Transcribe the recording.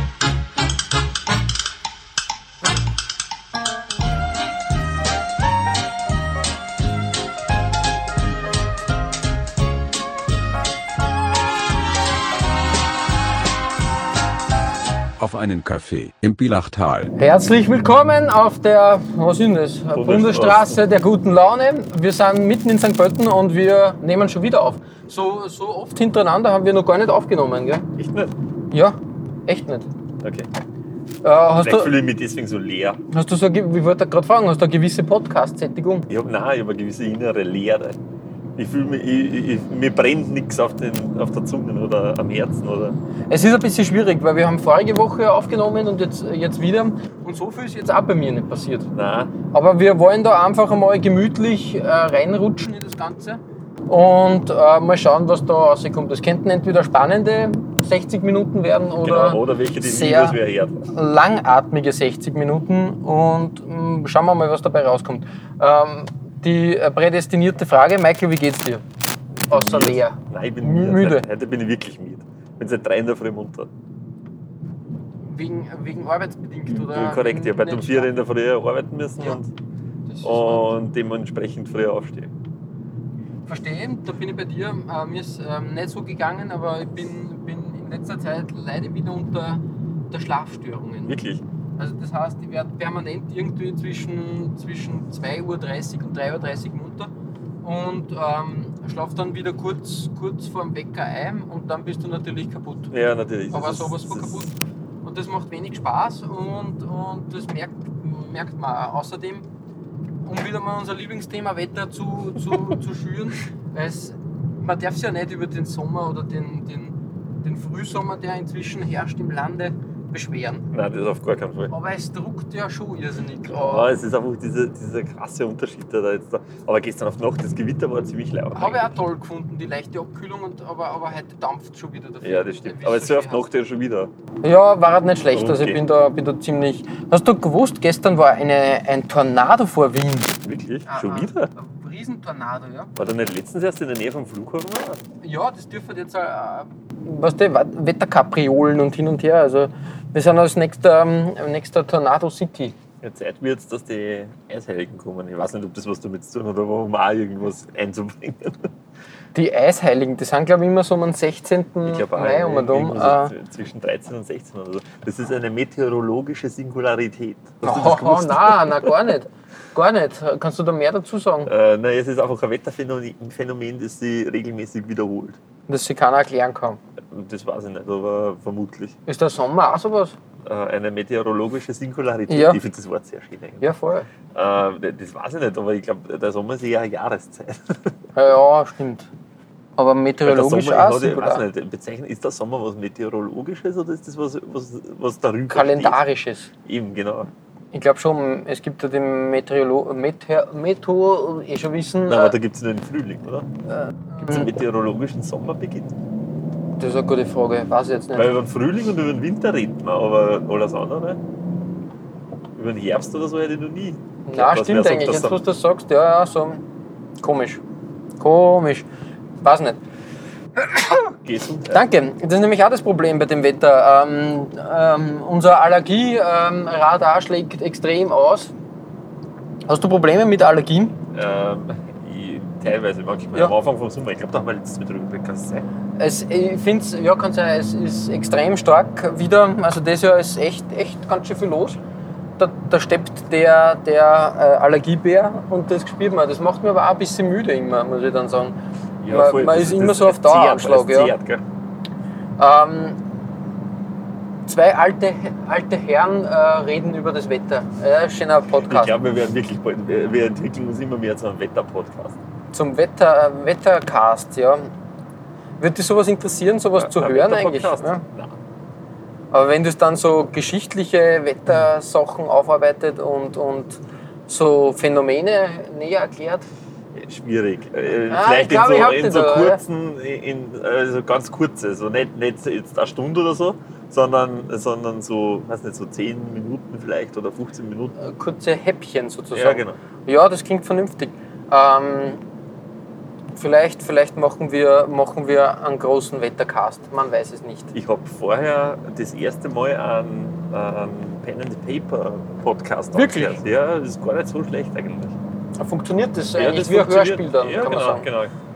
Auf einen Kaffee. Im Bilachtal. Herzlich willkommen auf der, was ist das? Bundesstraße der guten Laune. Wir sind mitten in St. Pölten und wir nehmen schon wieder auf. So, so oft hintereinander haben wir noch gar nicht aufgenommen, gell? Echt nicht? Ja, echt nicht. Okay. Äh, hast, Vielleicht du, fühle ich mich deswegen so leer. hast du so, ge- ich wollte gerade fragen, hast du eine gewisse Podcast-Sättigung? Ich habe nein, ich hab eine gewisse innere Leere. Ich fühle mich, ich, ich- ich, mir brennt nichts auf, den- auf der Zunge oder am Herzen. Oder. Es ist ein bisschen schwierig, weil wir haben vorige Woche aufgenommen und jetzt, jetzt wieder. Und so viel ist jetzt auch bei mir nicht passiert. Nein. Aber wir wollen da einfach einmal gemütlich äh, reinrutschen in das Ganze und äh, mal schauen, was da rauskommt. Das könnten entweder spannende 60 Minuten werden oder, Genau. Oder welche, die nie sehr was wer hört. langatmige 60 Minuten und mh, schauen wir mal, was dabei rauskommt. Ähm, die äh, prädestinierte Frage, Michael, wie geht's dir? Außer Müde. leer. Nein, ich bin müde. Müde. Heute bin ich wirklich müde. Ich bin seit drei in der Früh munter. Wegen, wegen arbeitsbedingt Hm. Korrekt, ich habe heute um vier in der Früh arbeiten müssen Ja. und, und dementsprechend früher aufstehen. verstehe, da bin ich bei dir. Äh, mir ist ähm, nicht so gegangen, aber ich bin, bin in letzter Zeit leider wieder unter der Schlafstörungen. Wirklich. Also das heißt, ich werde permanent irgendwie zwischen, zwischen 2.30 Uhr und 3.30 Uhr munter und ähm, schlafe dann wieder kurz, kurz vor dem Wecker ein und dann bist du natürlich kaputt. Ja, natürlich. Aber Das ist- sowas von das kaputt. ist- Und das macht wenig Spaß und, und das merkt, merkt man auch. Außerdem, um wieder mal unser Lieblingsthema Wetter zu, zu, zu schüren, es, man darf es ja nicht über den Sommer oder den, den, den Frühsommer, der inzwischen herrscht im Lande, beschweren. Nein, das ist auf gar keinen Fall. Aber es druckt ja schon irrsinnig. Aber Habe es ist einfach dieser, dieser krasse Unterschied da jetzt. da- Aber gestern auf die Nacht, das Gewitter war ziemlich laut. ich auch toll gefunden, die leichte Abkühlung, und, aber, aber heute dampft schon wieder dafür. Ja, das stimmt. Wie's Aber so es surft schön Nacht ja schon wieder. Ja, war halt nicht schlecht. Also ich Okay. bin da, bin da ziemlich. Hast du gewusst, gestern war eine, ein Tornado vor Wien? Wirklich? Schon wieder? Ah, Ein Riesentornado, ja. War da nicht letztens erst in der Nähe vom Flughafen? auch? Ja, das dürfen jetzt äh, weißt du, Wat- Wetterkapriolen und hin und her. Also wir sind als nächster, ähm, nächster Tornado City. Ja, Zeit wird's, dass die Eishelden kommen. Ich weiß nicht, ob das was damit zu tun hat, aber um auch irgendwas einzubringen. Die Eisheiligen, die sind glaube ich immer so um den 16. Ich glaube auch. Mai um und um. irgendwas Äh, so zwischen 13 und 16 oder so. Das ist eine meteorologische Singularität. Hast du oh, das oh, gewusst? nein, nein, gar nicht. Gar nicht. Kannst du da mehr dazu sagen? Äh, nein, es ist einfach ein Wetterphänomen, Phänomen, das sich regelmäßig wiederholt. Dass sie keiner erklären kann. Das weiß ich nicht, aber vermutlich. Ist der Sommer auch sowas? Äh, eine meteorologische Singularität. Ja. Ich finde das Wort sehr schön. eigentlich. Ja, voll. Äh, das weiß ich nicht, aber ich glaube, der Sommer ist eher eine Jahreszeit. Ja, ja stimmt. Aber Weil der meteorologisch Sommer, auch ich, hatte- ich singular. weiß nicht, bezeichnen, ist der Sommer was Meteorologisches oder ist das was, was, was darüber Kalendarisches. Steht? Eben, genau. Ich glaube schon, es gibt ja den Meteorolo Meteor, Meteor, eh schon wissen, Nein, aber da äh, gibt es nur den Frühling, oder? Gibt es einen meteorologischen Sommerbeginn? das ist eine gute Frage, weiß ich jetzt Weil nicht. über den Frühling und über den Winter reden wir, aber alles andere, über den Herbst oder so hätte ich noch nie. Na, geglaubt, dass wer stimmt sagt, eigentlich, dass jetzt der- wo du das sagst, ja, ja, so komisch. Komisch. Weiß nicht. Gesundheit. Danke. Das ist nämlich auch das Problem bei dem Wetter. Ähm, ähm, unser Allergie-Radar schlägt extrem aus. Hast du Probleme mit Allergien? Ähm, ich, teilweise manchmal Ja. am Anfang vom Sommer. Ich glaube, da haben wir letztes Mal drüber geredet, kann es sein. Es, ich finde es, ja, kann sein, es ist extrem stark wieder. Also, das Jahr ist echt, echt ganz schön viel los. Da, da steppt der, der äh, Allergiebär und das spürt man. Das macht mir aber auch ein bisschen müde immer, muss ich dann sagen. man man das- ist das- immer so es auf Daueranschlag. zehrt, es ja. zehrt, gell? ähm, zwei alte, alte Herren äh, reden über das Wetter. Ja, schöner Ich Podcast. glaube, wir werden wirklich bald, wir wir entwickeln uns immer mehr zu einem Wetter-Podcast. Zum Wetter, äh, Wettercast, ja. Würde dich sowas interessieren, sowas zu Ein hören eigentlich? ne? Wetter-Podcast? Ja? Nein. Aber wenn das dann so geschichtliche Wettersachen aufarbeitet und, und so Phänomene näher erklärt, Schwierig. Äh, Ah, ich Vielleicht glaub, ich in hab so, äh, in das so aber, ja. kurzen, in, also ganz kurze, so nicht, nicht so jetzt eine Stunde oder so, sondern, sondern so, weiß nicht, so 10 Minuten vielleicht oder 15 Minuten. Äh, Kurze Häppchen sozusagen. Ja, genau. Ja, das klingt vernünftig. Ähm, vielleicht vielleicht machen, wir, machen wir einen großen Wettercast. Man weiß es nicht. Ich habe vorher das erste Mal einen, einen Pen and Paper Podcast Wirklich? angehört. Ja, das ist gar nicht so schlecht eigentlich. Funktioniert das ja, eigentlich das wie ein funktioniert. Hörspiel dann, ja, kann man genau, sagen. genau.